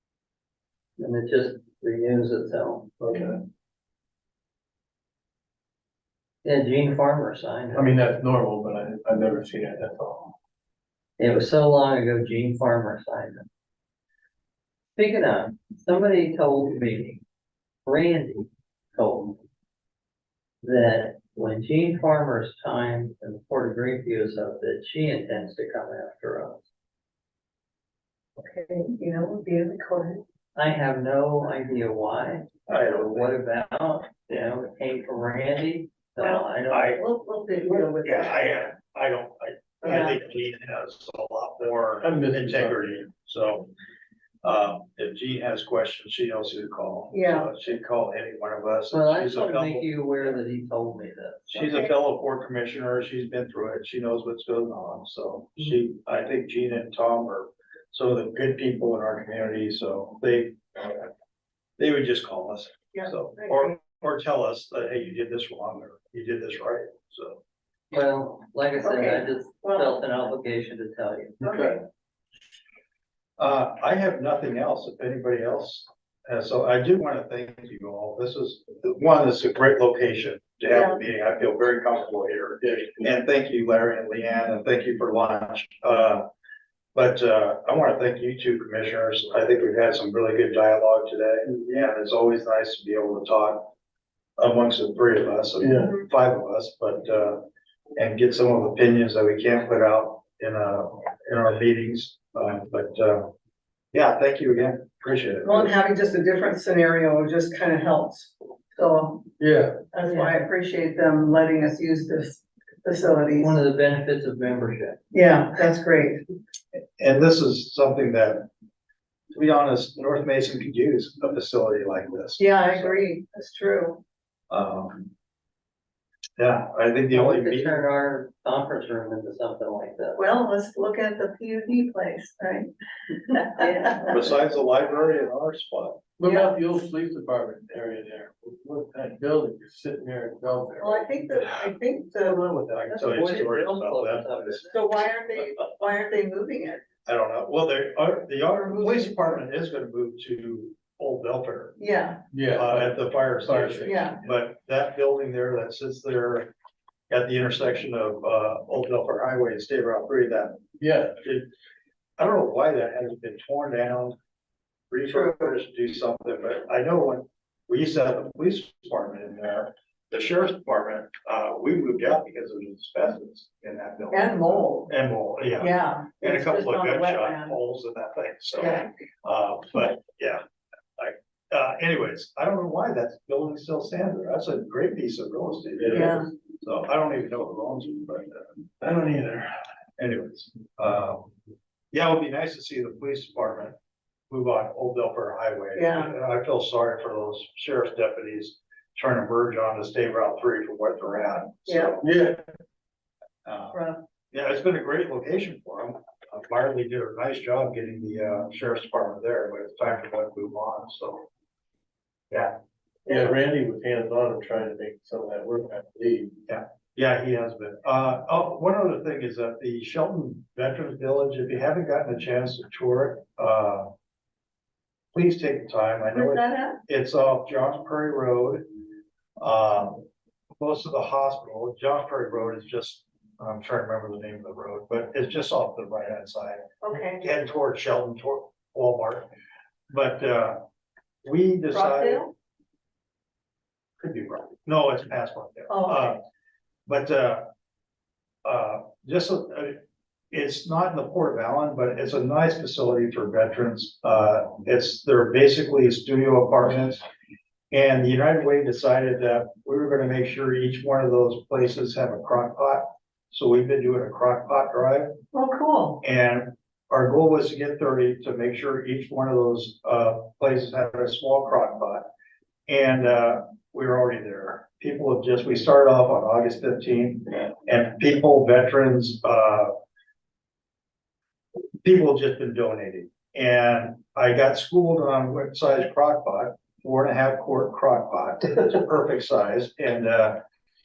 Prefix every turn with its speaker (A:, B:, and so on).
A: And it just renews itself.
B: Okay.
A: Yeah, Gene Farmer signed
B: I
A: it.
B: mean, that's normal, but I, I've never seen it, that's all.
A: It was so long ago Gene Farmer signed it. Speaking of, somebody told me, Randy told me that when Gene Farmer's time in the Port of Greenview is up, that she intends to come after us.
C: Okay, you know, we'll be recorded.
A: I have no idea why,
B: I
A: or
B: don't,
A: what about, you know, it came from Randy, so I don't.
B: I-
C: We'll, we'll be.
D: Yeah, I, I don't, I, I think Gene has a lot more
B: I'm missing something.
D: integrity, so. Um, if Gene has questions, she knows who to call.
C: Yeah.
D: So She'd call any one of us.
A: Well, I
D: She's
A: just
D: a
A: want to
D: fellow,
A: make you aware that he told me that.
D: she's a fellow board commissioner, she's been through it, she knows what's going on, so
A: Mm-hmm.
D: she, I think Gene and Tom are some of the good people in our community, so they. They would just call us,
C: Yeah.
D: so, or, or tell us that, hey, you did this wrong, or you did this right, so.
A: Well, like I said, I
C: Okay.
A: just felt an obligation to tell you.
C: Okay.
D: Uh, I have nothing else, if anybody else, has so I do wanna thank you all, this is, one, this is a great location to have
C: Yeah.
D: a meeting, I feel very comfortable here. And thank you, Larry and Leanne, and thank you for lunch, uh, but, uh, I wanna thank you two commissioners, I think we've had some really good dialogue today. Yeah. And it's always nice to be able to talk amongst the three of us, and
B: yeah,
D: five of us, but, uh, and get some of the opinions that we can't put out in, uh, in our meetings, uh, but, uh, yeah, thank you again, appreciate it.
C: Well, and having just a different scenario just kind of helps. So
B: yeah,
C: that's why I appreciate them letting us use this facility.
A: One of the benefits of membership.
C: Yeah, that's great.
D: And this is something that, to be honest, North Mason could use a facility like this.
C: Yeah, I agree. That's true.
D: Um, yeah, I think the
A: We
D: only
A: could
D: meeting,
A: turn our conference room into something like that.
C: Well, let's look at the PUD place, right?
D: besides the library and our spot,
B: what about the old police department area there, what that building, you're sitting there in Belleville.
C: Well, I think that, I think
D: I don't
C: the,
D: know what that, I can
A: That's
D: tell
A: a
D: you
A: boys'
D: stories
A: girls
D: about
A: club
D: that.
A: or something.
C: so why aren't they, why aren't they moving it?
D: I don't know, well, there are, the our police department is gonna move to Old Belfair.
C: Yeah,
D: uh,
B: Yeah,
D: at the fire
B: Fire
D: station.
C: yeah,
D: But that building there that sits there at the intersection of, uh, Old Delphi Highway and State Route three, that,
B: yeah,
D: it, I don't know why that hasn't been torn down. Refurbished, do something, but I know when we used to have the police department in there, the sheriff's department, uh, we moved out because of asbestos in that building.
C: and mold,
D: And mold, yeah,
C: yeah.
D: and a
C: It's
D: couple
C: just
D: of
C: on the
D: gunshot
C: wetland.
D: holes in that thing, so.
C: Yeah,
D: Uh, but yeah, I, uh, anyways, I don't know why that building still stands there. That's a great piece of real estate.
C: Yeah.
D: So I don't even know who owns it, but uh,
B: I don't either,
D: anyways, um, yeah, it would be nice to see the police department move on Old Delphi Highway.
C: Yeah.
D: And I feel sorry for those sheriff's deputies trying to merge on the state route three from what they're at. So,
B: yeah,
D: uh,
C: rough.
D: Yeah, it's been a great location for them. Marley did a nice job getting the uh, sheriff's department there, but it's time for them to move on, so.
B: yeah, Randy was hands on and trying to make some of that work, I believe.
D: Yeah, he has been. Uh, oh, one other thing is that the Shelton Veterans Village, if you haven't gotten a chance to tour it, uh. Please take the time. I know
C: Where's
D: it-
C: that at?
D: it's off Johns Prairie Road. Um, close to the hospital. Johns Prairie Road is just, I'm trying to remember the name of the road, but it's just off the right hand side
C: Okay.
D: head toward Shelton, toward Walmart. But, uh, we decided.
C: Rockdale?
D: Could be wrong. No, it's past one there.
C: Oh, okay.
D: Uh, But, uh, uh, just, uh, it's not in the Port of Allen, but it's a nice facility for veterans. Uh, it's, they're basically studio apartments. And the United Way decided that we were gonna make sure each one of those places have a crock pot. So we've been doing a crock pot drive.
C: Well, Oh, cool.
D: And our goal was to get thirty to make sure each one of those uh places had a small crock pot. And uh, we were already there. People have just, we started off on August fifteenth and people, veterans, uh. People have just been donating and I got schooled on what size crock pot, four and a half quart crock pot. It's a perfect size and uh.